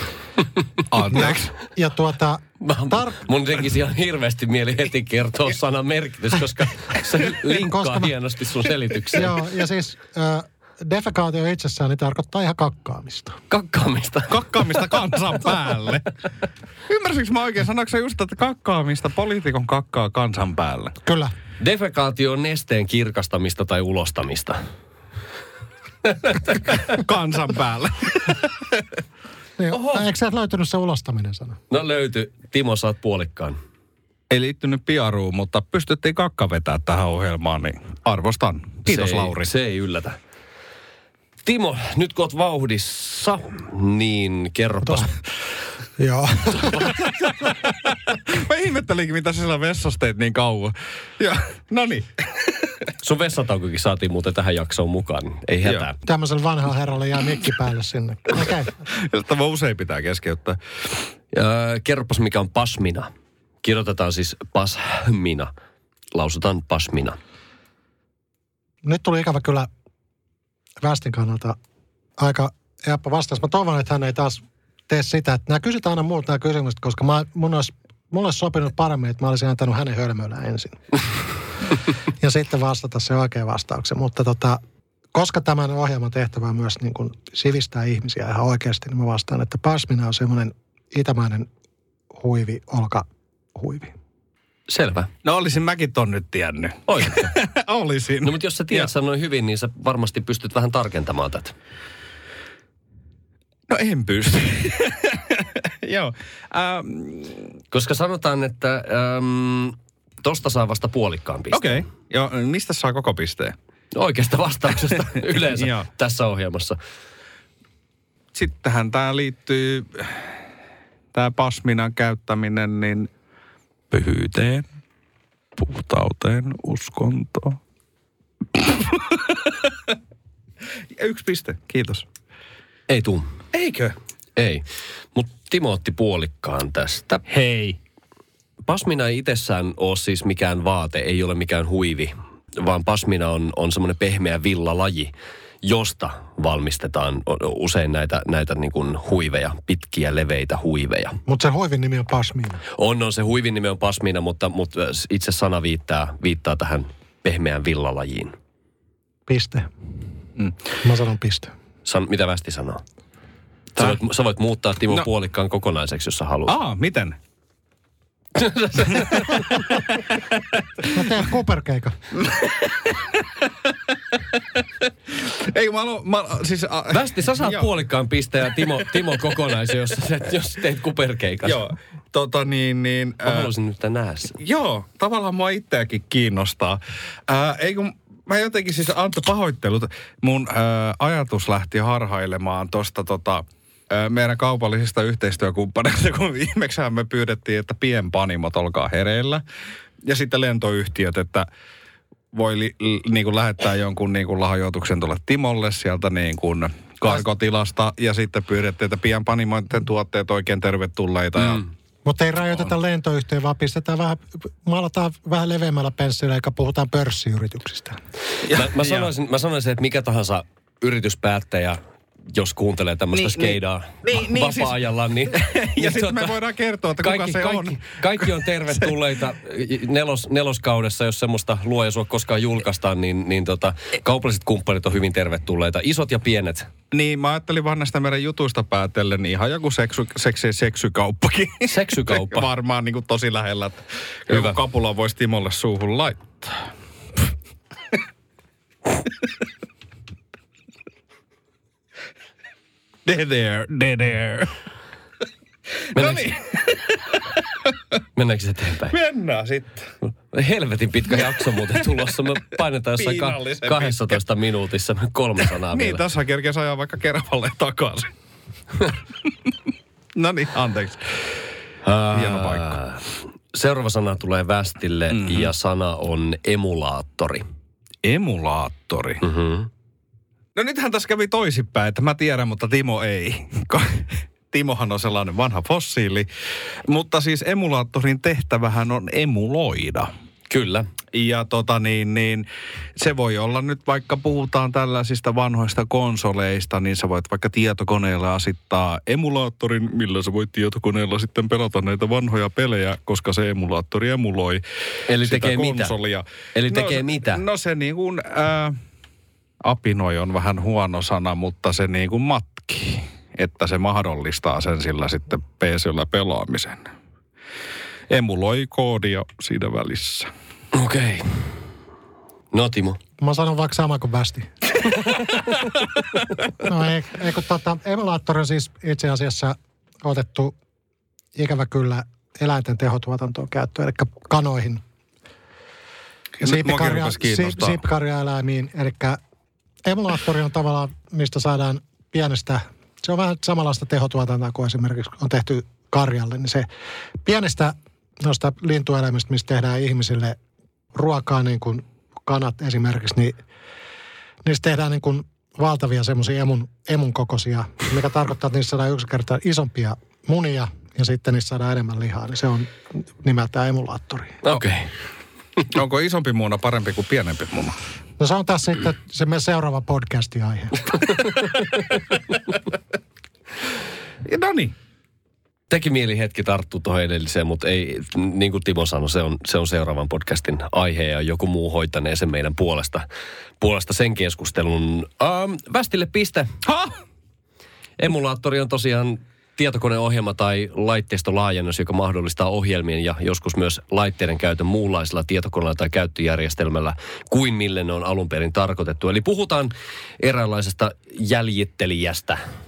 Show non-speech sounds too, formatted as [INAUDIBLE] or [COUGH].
Anteeksi. Ja tuota, Mä, tar- mun tekisi ihan hirveästi mieli heti kertoa sanan merkitys, koska [LAUGHS] se linkkaa Koska mä- hienosti sun selitykseen. joo, ja siis ö, defekaatio itsessään niin tarkoittaa ihan kakkaamista. Kakkaamista. kakkaamista kansan päälle. Ymmärsinkö mä oikein? Sanoiko se just, että kakkaamista poliitikon kakkaa kansan päälle? Kyllä. Defekaatio on nesteen kirkastamista tai ulostamista. Kansan päälle. Niin, eikö sä löytynyt se ulostaminen sana? No löyty. Timo, saat puolikkaan. Ei liittynyt piaruun, mutta pystyttiin kakka vetää tähän ohjelmaan, niin arvostan. Kiitos se Lauri. Ei, se ei yllätä. Timo, nyt kun oot vauhdissa, niin kerropas. Joo. Mä ihmettelinkin, mitä sä siellä vessassa teit niin kauan. Ja, no niin. Sun vessataukokin saatiin muuten tähän jaksoon mukaan. niin Ei hätää. Tämmöiselle vanhalle herralle jää mikki päälle sinne. Okei. Okay. Tämä usein pitää keskeyttää. Öö, kerropas, mikä on pasmina. Kirjoitetaan siis pasmina. Lausutaan pasmina. Nyt tuli ikävä kyllä Västin kannalta aika helppo vastaus. Mä toivon, että hän ei taas tee sitä, että nämä kysytään aina muut nämä kysymykset, koska mä, mun olisi, mulle olisi sopinut paremmin, että mä olisin antanut hänen hölmöillään ensin. ja sitten vastata se oikea vastauksen. Mutta tota, koska tämän ohjelman tehtävä on myös niin kuin sivistää ihmisiä ihan oikeasti, niin mä vastaan, että pasmina on semmoinen itämainen huivi, olka huivi. Selvä. No olisin mäkin ton nyt tiennyt. Oikein. [LAUGHS] olisin. No mutta jos sä [LAUGHS] tiedät sen noin hyvin, niin sä varmasti pystyt vähän tarkentamaan tätä. No en pysty. [LAUGHS] Joo. Ähm, Koska sanotaan, että äm, tosta saa vasta puolikkaan pisteen. Okei. Okay. Joo, mistä saa koko pisteen? Oikeasta vastauksesta yleensä [LAUGHS] Joo. tässä ohjelmassa. Sittenhän tämä liittyy, tämä pasminan käyttäminen, niin pyhyyteen, puhtauteen, uskontoon. [LAUGHS] Yksi piste, kiitos. Ei tuu. Eikö? Ei. Mutta Timo otti puolikkaan tästä. Hei. Pasmina ei itsessään ole siis mikään vaate, ei ole mikään huivi, vaan pasmina on, on semmoinen pehmeä villalaji, josta valmistetaan o- usein näitä, näitä niin kuin huiveja, pitkiä leveitä huiveja. Mutta sen huivin nimi on pasmina. On, on se huivin nimi on pasmina, mutta, mutta itse sana viittaa, viittaa tähän pehmeään villalajiin. Piste. Mm. Mä sanon piste. San, mitä Västi sanoo? Sä voit, sä voit muuttaa Timo no. Ah, No. puolikkaan kokonaiseksi, jos sä haluat. Aa, miten? No tee kuperkeika. Ei, mä haluan, mä, siis, a, Västi, sä saat Joo. puolikkaan pisteen ja Timo, Timo kokonaisen, jos, sä- jos teet kuperkeikas. Joo, tota niin, niin... Mä ää, haluaisin nyt tän nähdä sen. Joo, tavallaan mua itseäkin kiinnostaa. Ää, ei kun mä jotenkin siis, Antto, pahoittelut. Mun ää, ajatus lähti harhailemaan tosta tota, ää, meidän kaupallisista yhteistyökumppaneista, [LAUGHS] kun viimeksihän me pyydettiin, että pienpanimot olkaa hereillä. Ja sitten lentoyhtiöt, että voi li, li, niin kuin lähettää jonkun niin kuin lahjoituksen tuolle Timolle sieltä niin kuin karkotilasta ja sitten pyydettiin, että pienpanimoiden tuotteet oikein tervetulleita mm. ja Mutta ei rajoiteta lentoyhteen, vaan pistetään vähän, maalataan vähän leveämmällä pensselillä, eikä puhutaan pörssiyrityksistä. Mä, mä, sanoisin, mä sanoisin, että mikä tahansa yrityspäättäjä, jos kuuntelee tämmöistä niin, Niin, skeidaa niin, niin, niin, siis- vapaa-ajallaan, niin... [LAUGHS] [LAUGHS] Ja niin sitten me tota- voidaan kertoa, että kuka se kaikki, on. Kaikki on [LAUGHS] tervetulleita nelos, neloskaudessa, jos semmoista luo ja sua koskaan julkaistaan, niin, niin tota, kaupalliset kumppanit on hyvin tervetulleita. Isot ja pienet. Niin, mä ajattelin vaan näistä meidän jutuista päätellen niin ihan joku seksu, seksi, seksykauppakin. Seksykauppa. [LAUGHS] Varmaan niin kuin tosi lähellä, että Hyvä. joku kapula voisi Timolle suuhun laittaa. [LAUGHS] There, there, there, there. No Mennäänkö, niin, mennäänkö se eteenpäin? mennään sitten. Helvetin pitkä jakso muuten tulossa. Me painetaan jossain ka- Piinallisen 12 minuutissa kolme sanaa Niin, Ah, vielä. tässä kerkesi ajaa vaikka keravalle takaisin. [LAUGHS] no niin, anteeksi. Hieno paikka. Seuraava sana tulee Västille mm-hmm. ja sana on emulaattori. Emulaattori. Mm-hmm. No nythän tässä kävi toisinpäin, että mä tiedän, mutta Timo ei. Ko- Timohan on sellainen vanha fossiili. Mutta siis emulaattorin tehtävähän on emuloida. Kyllä. Ja tota niin, niin, se voi olla nyt vaikka puhutaan tällaisista vanhoista konsoleista, niin sä voit vaikka tietokoneella asittaa emulaattorin, millä sä voit tietokoneella sitten pelata näitä vanhoja pelejä, koska se emulaattori emuloi Eli sitä tekee mitä? konsolia. Eli tekee mitä? No se niin kuin, ää, apinoi on vähän huono sana, mutta se niin kuin matkii, että se mahdollistaa sen sillä sitten PCllä pelaamisen. Emuloi koodia siinä välissä. Okei. Okay. No Timo. Mä sanon vaikka sama kuin västi. no ei, ei kun tota, emulaattori on siis itse asiassa otettu ikävä kyllä eläinten tehotuotantoon käyttöön, eli kanoihin. Ja siipikarja, si- siipikarjaeläimiin, eli niin, emulaattori on tavallaan, mistä saadaan pienestä, se on vähän samanlaista tehotuotantoa kuin esimerkiksi on tehty karjalle, niin se pienestä noista lintueläimistä, mistä tehdään ihmisille ruokaa, niin kuin kanat esimerkiksi, niin niistä tehdään niin kuin valtavia semmoisia emun, emun kokoisia, mikä tarkoittaa, että niissä saadaan yksi kertaa isompia munia ja sitten niissä saadaan enemmän lihaa, niin se on nimeltään emulaattori. Okei. Okay. Onko isompi muuna parempi kuin pienempi muuna? No se on taas sitten se meidän seuraava podcastin aihe. No niin. Teki mieli hetki tarttua tuohon edelliseen, mutta ei, niin kuin Timo sanoi, se on, se on seuraavan podcastin aihe ja joku muu hoitanee sen meidän puolesta, puolesta sen keskustelun. Ähm, västille piste. Ha! Emulaattori on tosiaan tietokoneohjelma tai laitteistolaajennus, joka mahdollistaa ohjelmien ja joskus myös laitteiden käytön muunlaisella tietokoneella tai käyttöjärjestelmällä kuin mille ne on alun perin tarkoitettu. Eli puhutaan eräänlaisesta jäljittelijästä.